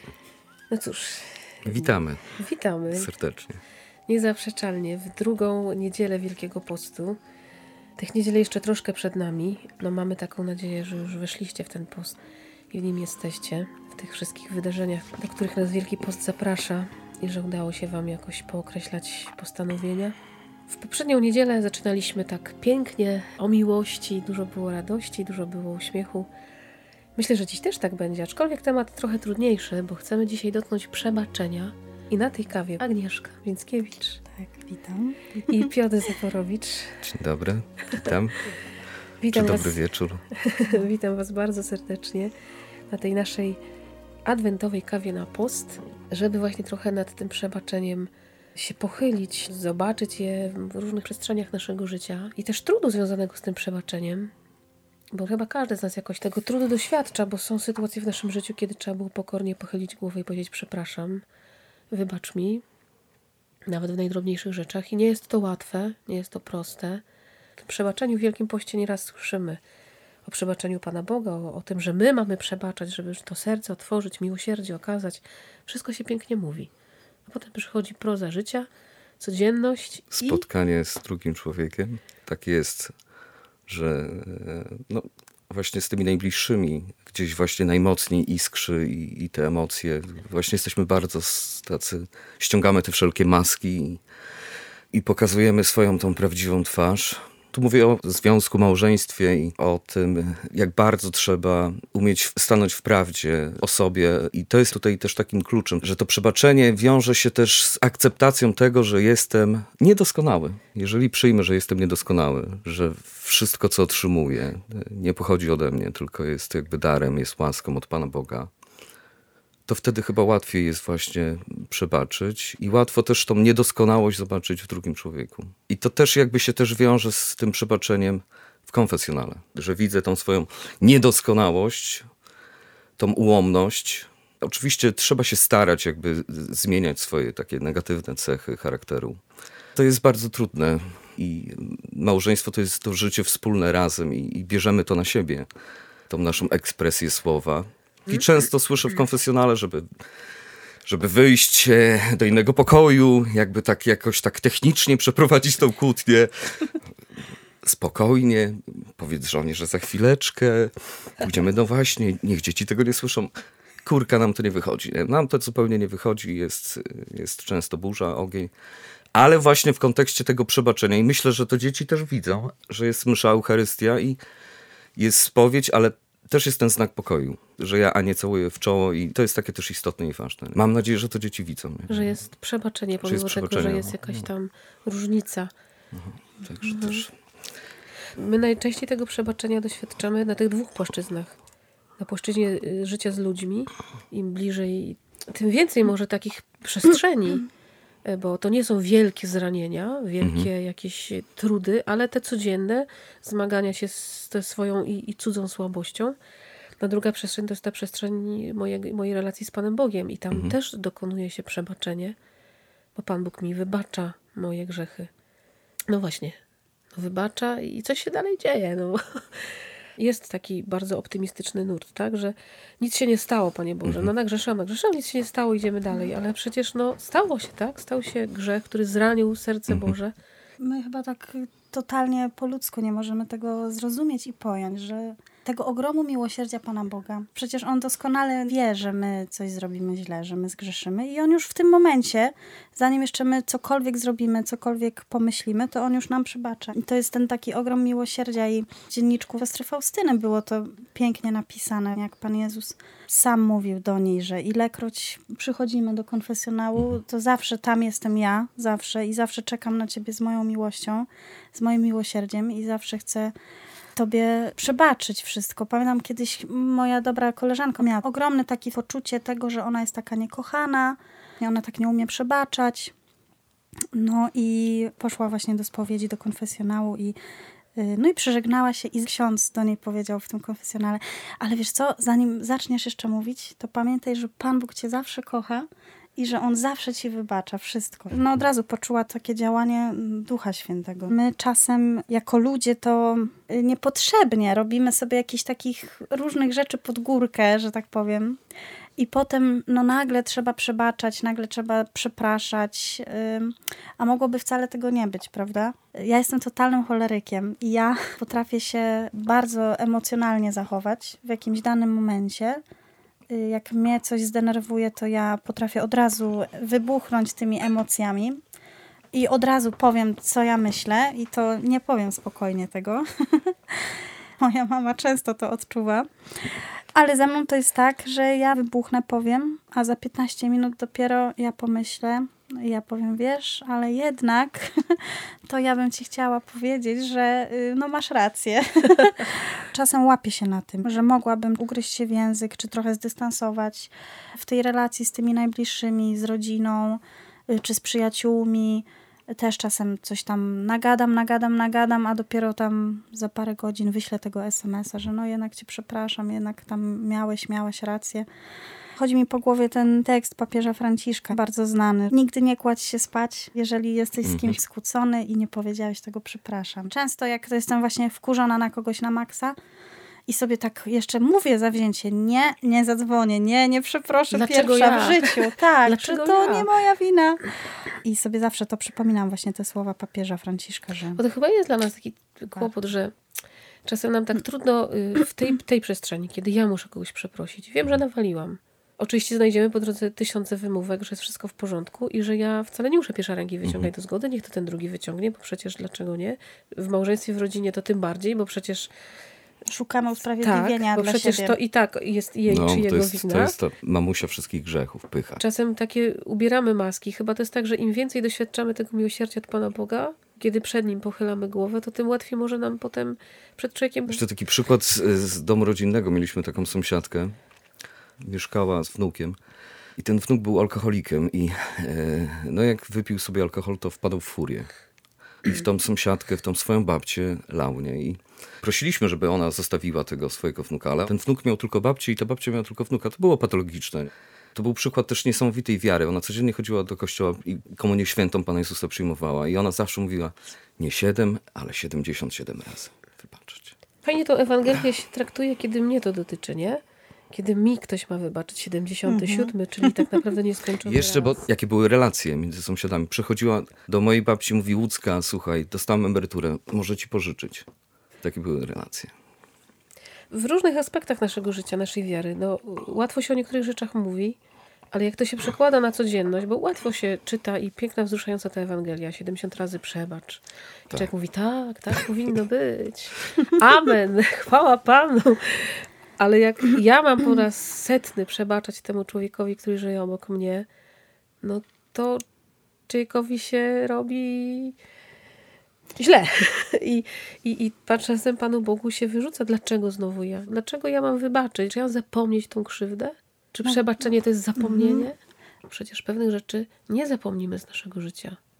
no cóż. Witamy. Witamy. Serdecznie. Niezaprzeczalnie w drugą niedzielę Wielkiego Postu. Tych niedziel jeszcze troszkę przed nami. No mamy taką nadzieję, że już weszliście w ten post i w nim jesteście. W tych wszystkich wydarzeniach, do których nas Wielki Post zaprasza i że udało się Wam jakoś pookreślać postanowienia. W poprzednią niedzielę zaczynaliśmy tak pięknie o miłości, dużo było radości, dużo było uśmiechu. Myślę, że dziś też tak będzie, aczkolwiek temat trochę trudniejszy, bo chcemy dzisiaj dotknąć przebaczenia. I na tej kawie Agnieszka Więckiewicz. Tak, witam. I Piotr Zaporowicz. Dzień dobry, witam. Witam was, dobry wieczór. witam Was bardzo serdecznie na tej naszej adwentowej kawie na post, żeby właśnie trochę nad tym przebaczeniem się pochylić, zobaczyć je w różnych przestrzeniach naszego życia i też trudu związanego z tym przebaczeniem, bo chyba każdy z nas jakoś tego trudu doświadcza, bo są sytuacje w naszym życiu, kiedy trzeba było pokornie pochylić głowę i powiedzieć przepraszam, wybacz mi, nawet w najdrobniejszych rzeczach i nie jest to łatwe, nie jest to proste. O przebaczeniu w Wielkim Poście nieraz słyszymy, o przebaczeniu Pana Boga, o, o tym, że my mamy przebaczać, żeby to serce otworzyć, miłosierdzie okazać. Wszystko się pięknie mówi. A potem przychodzi proza życia, codzienność i Spotkanie z drugim człowiekiem. Tak jest, że no, właśnie z tymi najbliższymi gdzieś właśnie najmocniej iskrzy i, i te emocje. Właśnie jesteśmy bardzo tacy, ściągamy te wszelkie maski i, i pokazujemy swoją tą prawdziwą twarz. Tu mówię o związku, małżeństwie i o tym, jak bardzo trzeba umieć stanąć w prawdzie o sobie. I to jest tutaj też takim kluczem, że to przebaczenie wiąże się też z akceptacją tego, że jestem niedoskonały. Jeżeli przyjmę, że jestem niedoskonały, że wszystko, co otrzymuję, nie pochodzi ode mnie, tylko jest jakby darem, jest łaską od Pana Boga, to wtedy chyba łatwiej jest właśnie przebaczyć i łatwo też tą niedoskonałość zobaczyć w drugim człowieku. I to też jakby się też wiąże z tym przebaczeniem w konfesjonale, że widzę tą swoją niedoskonałość, tą ułomność. Oczywiście trzeba się starać jakby zmieniać swoje takie negatywne cechy charakteru. To jest bardzo trudne i małżeństwo to jest to życie wspólne razem i, i bierzemy to na siebie, tą naszą ekspresję słowa. I często słyszę w konfesjonale, żeby, żeby wyjść e, do innego pokoju, jakby tak jakoś tak technicznie przeprowadzić tą kłótnię. Spokojnie, powiedz żonie, że za chwileczkę pójdziemy, no właśnie, niech dzieci tego nie słyszą. Kurka, nam to nie wychodzi. nie? Nam to zupełnie nie wychodzi, jest, jest często burza, ogień. Ale właśnie w kontekście tego przebaczenia i myślę, że to dzieci też widzą, że jest msza Eucharystia i jest spowiedź, ale też jest ten znak pokoju, że ja Anię całuję w czoło i to jest takie też istotne i ważne. Mam nadzieję, że to dzieci widzą. Że jest przebaczenie, pomimo jest tego, że przebaczenie, jest no. jakaś tam różnica. Także Mhm. też My najczęściej tego przebaczenia doświadczamy na tych dwóch płaszczyznach. Na płaszczyźnie y, życia z ludźmi, im bliżej, tym więcej może takich przestrzeni, bo to nie są wielkie zranienia, wielkie jakieś trudy, ale te codzienne zmagania się z ze swoją i, i cudzą słabością. A druga przestrzeń to jest ta przestrzeń mojej, mojej relacji z Panem Bogiem i tam też dokonuje się przebaczenie, bo Pan Bóg mi wybacza moje grzechy. No właśnie, wybacza i coś się dalej dzieje. No. Jest taki bardzo optymistyczny nurt, tak, że nic się nie stało, Panie Boże. No nagrzeszyłam, nagrzeszyłam, nic się nie stało, idziemy dalej. Ale przecież no stało się, tak? Stał się grzech, który zranił serce Boże. My chyba tak totalnie po ludzku nie możemy tego zrozumieć i pojąć, że tego ogromu miłosierdzia Pana Boga. Przecież On doskonale wie, że my coś zrobimy źle, że my zgrzeszymy i On już w tym momencie, zanim jeszcze my cokolwiek zrobimy, cokolwiek pomyślimy, to On już nam przebacza. I to jest ten taki ogrom miłosierdzia i w dzienniczku siostry Faustyny było to pięknie napisane, jak Pan Jezus sam mówił do niej, że ilekroć przychodzimy do konfesjonału, to zawsze tam jestem ja, zawsze i zawsze czekam na Ciebie z moją miłością, z moim miłosierdziem i zawsze chcę Tobie przebaczyć wszystko. Pamiętam kiedyś moja dobra koleżanka miała ogromne takie poczucie tego, że ona jest taka niekochana, i ona tak nie umie przebaczać. No i poszła właśnie do spowiedzi, do konfesjonału i y, no i przeżegnała się i ksiądz do niej powiedział w tym konfesjonale, ale wiesz co, zanim zaczniesz jeszcze mówić, to pamiętaj, że Pan Bóg cię zawsze kocha i że On zawsze ci wybacza wszystko. No od razu poczuła takie działanie Ducha Świętego. My czasem jako ludzie to y, niepotrzebnie robimy sobie jakichś takich różnych rzeczy pod górkę, że tak powiem. I potem no nagle trzeba przebaczać, nagle trzeba przepraszać, a mogłoby wcale tego nie być, prawda? Ja jestem totalnym cholerykiem i ja potrafię się bardzo emocjonalnie zachować w jakimś danym momencie Y, jak mnie coś zdenerwuje, to ja potrafię od razu wybuchnąć tymi emocjami i od razu powiem, co ja myślę, i to nie powiem spokojnie tego. Moja mama często to odczuwa. Ale ze mną to jest tak, że ja wybuchnę, powiem, a za 15 minut dopiero ja pomyślę, ja powiem, wiesz, ale jednak to ja bym ci chciała powiedzieć, że y, no masz rację. Czasem łapię się na tym, że mogłabym ugryźć się w język, czy trochę zdystansować w tej relacji z tymi najbliższymi, z rodziną, y, czy z przyjaciółmi. Też czasem coś tam nagadam, nagadam, nagadam, a dopiero tam za parę godzin wyślę tego SMS-a, że no jednak cię przepraszam, jednak tam miałeś, miałeś rację. Chodzi mi po głowie ten tekst papieża Franciszka, bardzo znany. Nigdy nie kładź się spać, jeżeli jesteś z kimś mhm. skłócony i nie powiedziałeś tego przepraszam. Często jak to jestem właśnie wkurzona na kogoś na maksa, i sobie tak jeszcze mówię zawzięcie, nie, nie zadzwonię, nie, nie przeproszę Dlaczego pierwsza ja? w życiu. Tak, Dlaczego to ja? nie moja wina. I sobie zawsze to przypominam właśnie te słowa papieża Franciszka, że... Bo to chyba jest dla nas taki kłopot, że czasem nam tak trudno y, w tej, tej przestrzeni, kiedy ja muszę kogoś przeprosić. Wiem, że nawaliłam. Oczywiście znajdziemy po drodze tysiące wymówek, że jest wszystko w porządku i że ja wcale nie muszę pierwsza ręki wyciągać mhm. do zgody, niech to ten drugi wyciągnie, bo przecież dlaczego nie? W małżeństwie, w rodzinie to tym bardziej, bo przecież szukamy usprawiedliwienia tak, bo dla przecież siebie. to i tak jest jej no, czy jego to jest, wina. To jest to mamusia wszystkich grzechów, pycha. Czasem takie ubieramy maski. Chyba to jest tak, że im więcej doświadczamy tego miłosierdzia od Pana Boga, kiedy przed nim pochylamy głowę, to tym łatwiej może nam potem przed człowiekiem... Jeszcze taki przykład z, z domu rodzinnego. Mieliśmy taką sąsiadkę, mieszkała z wnukiem i ten wnuk był alkoholikiem i e, no jak wypił sobie alkohol, to wpadł w furię. I w tą sąsiadkę, w tą swoją babcię lał, nie? I prosiliśmy, żeby ona zostawiła tego swojego wnuka, ale ten wnuk miał tylko babcię i ta babcia miała tylko wnuka. To było patologiczne. To był przykład też niesamowitej wiary. Ona codziennie chodziła do kościoła i komunię świętą Pana Jezusa przyjmowała. I ona zawsze mówiła, nie siedem, ale siedemdziesiąt siedem razy wybaczyć. Fajnie to Ewangelię się traktuje, kiedy mnie to dotyczy, nie? Kiedy mi ktoś ma wybaczyć 77, mhm. czyli tak naprawdę nieskończony Jeszcze, raz. bo jakie były relacje między sąsiadami. Przychodziła do mojej babci, mówi Łódzka, słuchaj, dostałem emeryturę, może ci pożyczyć. Takie były relacje. W różnych aspektach naszego życia, naszej wiary. No, łatwo się o niektórych rzeczach mówi, ale jak to się przekłada na codzienność, bo łatwo się czyta i piękna, wzruszająca ta Ewangelia, 70 razy przebacz. I tak. człowiek mówi, tak, tak powinno być. Amen, chwała Panu. Ale jak ja mam po raz setny przebaczać temu człowiekowi, który żyje obok mnie, no to człowiekowi się robi źle. I, i, i czasem Panu Bogu się wyrzuca, dlaczego znowu ja? Dlaczego ja mam wybaczyć? Czy ja mam zapomnieć tą krzywdę? Czy no. przebaczenie to jest zapomnienie? Mhm. Przecież pewnych rzeczy nie zapomnimy z naszego życia.